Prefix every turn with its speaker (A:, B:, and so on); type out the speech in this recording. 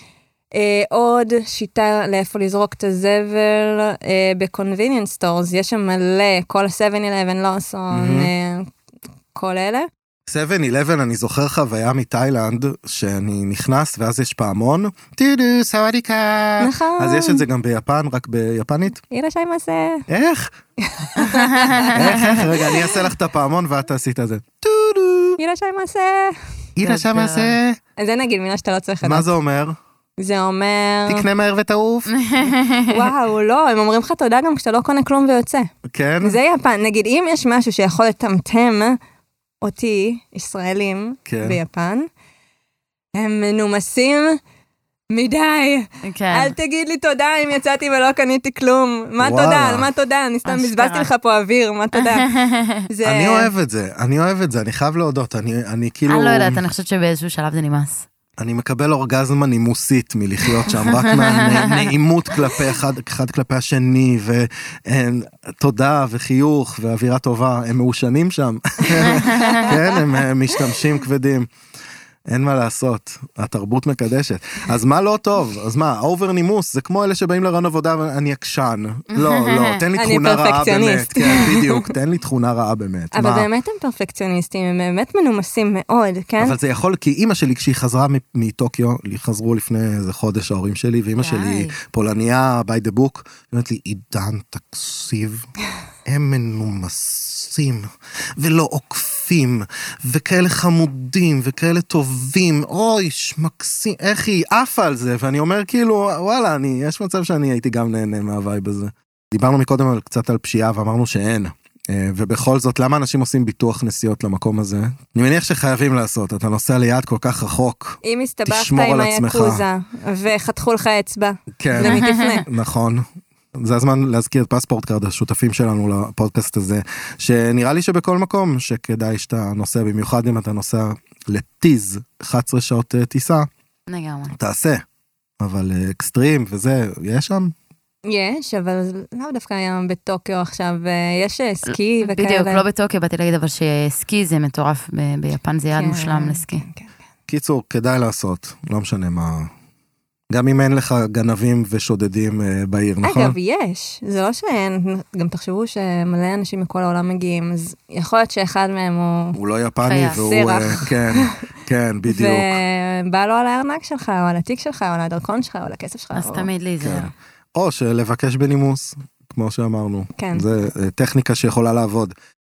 A: אה, עוד שיטה לאיפה לזרוק את הזבל, אה, ב-convenience stores, יש שם מלא, כל ה-7-11, לוסון, אה, כל אלה.
B: 7-11, אני זוכר חוויה מתאילנד, שאני נכנס ואז יש פעמון, טודו סוואדיקה.
A: נכון.
B: אז יש את זה גם ביפן, רק ביפנית.
A: יהיה לשי מעשה.
B: איך? איך? איך? רגע, אני אעשה לך את הפעמון ואת תעשי את הזה. טודו,
A: יהיה לשי מעשה.
B: הנה שם הזה.
A: אז זה נגיד מילה שאתה לא צריך
B: מה
A: לדעת.
B: זה אומר?
A: זה אומר,
C: אה.
B: תקנה מהר ותעוף.
A: וואו, לא, הם אומרים לך תודה גם כשאתה לא קונה כלום ויוצא.
B: כן?
A: זה יפן, נגיד אם יש משהו שיכול לטמטם אותי, ישראלים,
B: כן.
A: כן. ביפן, הם מנומסים מדי.
C: כן.
A: אל תגיד לי תודה אם יצאתי ולא קניתי כלום. מה
B: וואלה.
A: תודה? על מה תודה? אני סתם
C: אשכרה.
A: בזבזתי לך פה אוויר, מה תודה? זה...
B: אני אוהב את זה, אני אוהב את זה, אני חייב להודות, אני, אני כאילו,
C: אני לא יודעת, אני חושבת שבאיזשהו שלב זה נמאס.
B: אני מקבל אורגזמה נימוסית מלחיות שם, רק מהנעימות כלפי אחד, אחד כלפי השני, ותודה וחיוך ואווירה טובה, הם מעושנים שם, כן, הם אה, משתמשים כבדים. אין מה לעשות, התרבות מקדשת. אז מה לא טוב? אז מה, אובר נימוס, זה כמו אלה שבאים לרעיון עבודה ואני עקשן. לא, לא, תן לי
A: אני
B: תכונה רעה באמת.
A: פרפקציוניסט.
B: כן, בדיוק, תן לי תכונה רעה באמת.
A: אבל
B: מה?
A: באמת הם פרפקציוניסטים, הם באמת מנומסים מאוד, כן?
B: אבל זה יכול, כי אימא שלי כשהיא חזרה מ- מטוקיו, חזרו לפני איזה חודש ההורים שלי, ואימא
C: די.
B: שלי היא פולניה by the book, היא אומרת לי, עידן, תקשיב, הם מנומסים, ולא עוקפים, וכאלה חמודים, וכאלה טובים, אוי, שמקסים, איך היא עפה על זה, ואני אומר כאילו, וואלה, אני, יש מצב שאני הייתי גם נהנה מהווייב הזה. דיברנו מקודם על, קצת על פשיעה ואמרנו שאין. אה, ובכל זאת, למה אנשים עושים ביטוח נסיעות למקום הזה? אני מניח שחייבים לעשות, אתה נוסע ליעד כל כך רחוק.
A: אם הסתבכת
B: תשמור
A: עם
B: על עצמך.
A: היקוזה וחתכו לך אצבע,
B: כן.
A: למי תפנה?
B: נכון. זה הזמן להזכיר את פספורט קארד, השותפים שלנו לפודקאסט הזה, שנראה לי שבכל מקום שכדאי שאתה נוסע, במיוחד אם אתה נוסע לטיז 11 שעות אה, טיסה,
C: לגמרי.
B: תעשה. אבל אה, אקסטרים וזה, יש שם?
A: יש, אבל זה לאו דווקא היום בטוקיו עכשיו, אה, יש אה, סקי וכאלה.
C: בדיוק, לא בטוקיו, באתי להגיד, אבל שסקי זה מטורף, ב- ביפן זה יעד
A: כן.
C: מושלם לסקי.
A: כן, כן.
B: קיצור, כדאי לעשות, לא משנה מה. גם אם אין לך גנבים ושודדים אה, בעיר, נכון?
A: אגב, יש, זה לא שאין, גם תחשבו שמלא אנשים מכל העולם מגיעים, אז יכול להיות שאחד מהם הוא...
B: הוא לא יפני
C: חיה,
B: והוא...
A: סירח.
B: אה, כן, כן, בדיוק.
A: ובא לו על הארנק שלך, או על התיק שלך, או על הדרכון שלך, או על הכסף שלך.
C: אז
A: או-
C: תמיד לי זה...
B: כן. או שלבקש בנימוס, כמו שאמרנו.
A: כן.
B: זה אה, טכניקה שיכולה לעבוד.